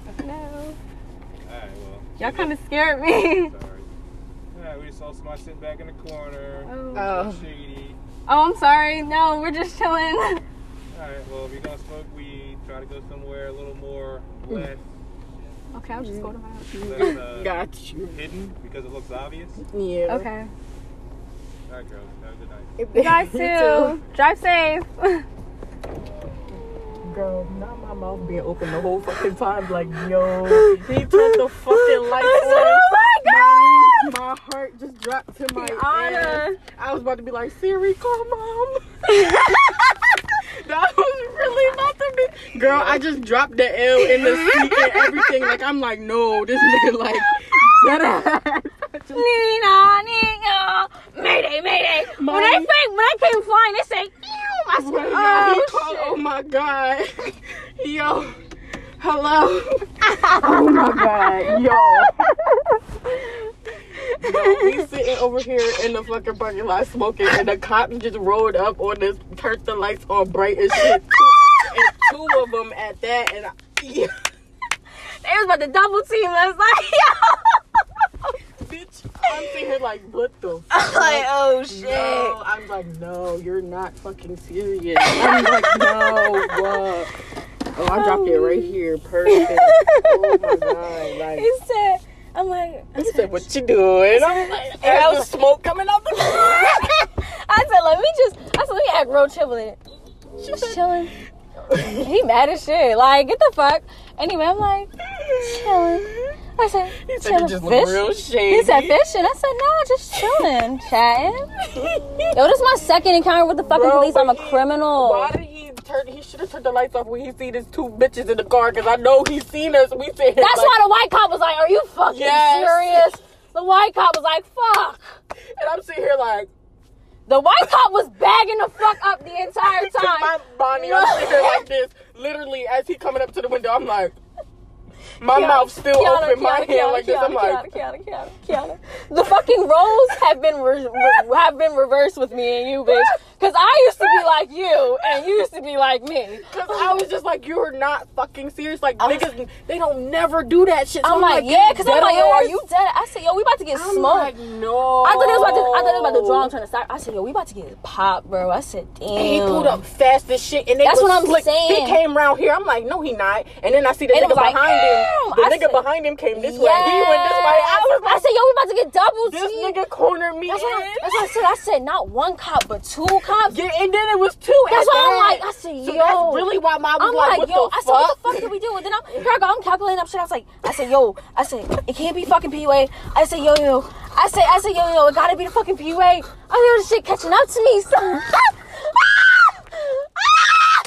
no. well. Y'all kind of scared me. Sorry. Alright, we just saw somebody sitting back in the corner. Oh. Oh. Shady. oh, I'm sorry. No, we're just chilling. Alright, well, if you're gonna smoke weed, try to go somewhere a little more less, Okay, I'll just go to my house. less uh, Got you. hidden because it looks obvious. Yeah. Okay. Alright, girls, have a good night. You guys too. Drive safe. Girl, not my mouth being open the whole fucking time. Like, yo, he turned the fucking lights on. oh my god! My heart just dropped to my Anna. I was about to be like, Siri, call mom. that was really about to be. Girl, I just dropped the L in the seat and everything. Like, I'm like, no, this nigga, like, that Nina, Nina, Mayday, Mayday. When I think, when I came flying, they say, "Ew," I said, Oh, he oh, called, oh my god. Yo. Hello. oh my god. Yo. We sitting over here in the fucking parking lot smoking, and the cop just rolled up on this, turned the lights on bright as shit. and two of them at that, and I, yeah, They was about to double team us. Like, yo. bitch, I'm sitting here like, what the fuck? I'm like, oh shit. No, I'm like, no, you're not fucking serious. I'm like, no, what? Oh, I dropped it right here. Perfect. Oh my god. Like, He said, I'm like, I said, what you doing? I'm like, I was- smoke coming out the I said, let me just, I said, let me act real chill with it. just chilling. He mad as shit. Like, get the fuck. Anyway, I'm like, chilling. I said, He said chilling. just fish. real shady. He said fishing. I said, no, just chilling, chatting. Yo, this is my second encounter with the fucking Bro, police. I'm a criminal. Why did he? He should have turned the lights off when he seen his two bitches in the car. Cause I know he seen us. We said That's why the white cop was like, are you fucking Yes. serious? The white cop was like, fuck. And I'm sitting here like, The white cop was bagging the fuck up the entire to my time. Bonnie, I'm sitting here like this. Literally, as he coming up to the window, I'm like, my mouth still Kiana, open, my Kiana, hand Kiana, like this. I'm Kiana, like, Kiana, Kiana, Kiana. The fucking roles have been re- re- have been reversed with me and you, bitch. Cause I used to be like you, and you used to be like me. Cause I was just like, you're not fucking serious. Like niggas, they don't never do that shit. So I'm like, yeah, cause I'm like, yo, are you dead? I said, yo, we about to get I'm smoked. like, no. I thought it was about to. I thought it was about to draw him trying to stop. I said, yo, we about to get popped, bro. I said, damn. And he pulled up fast as shit, and they That's what I'm slick. saying. He came around here. I'm like, no, he not. And then I see the And nigga like, behind him. The I nigga said- behind him came this way. He went this way. I was I said, yo, we about to get double this teamed. nigga cornered me. That's what, I, that's what I said. I said not one cop, but two cops. Yeah, and then it was two. That's at why I'm like, I said, So yo. that's really why my was I'm like, like, what yo, I said, what the fuck? did we do? And then I'm, here I go, I'm calculating up shit. I was like, I said, yo, I said, it can't be fucking PUA. I said, yo, yo. I said, I said, yo, yo, it gotta be the fucking PUA. I feel this shit catching up to me. son.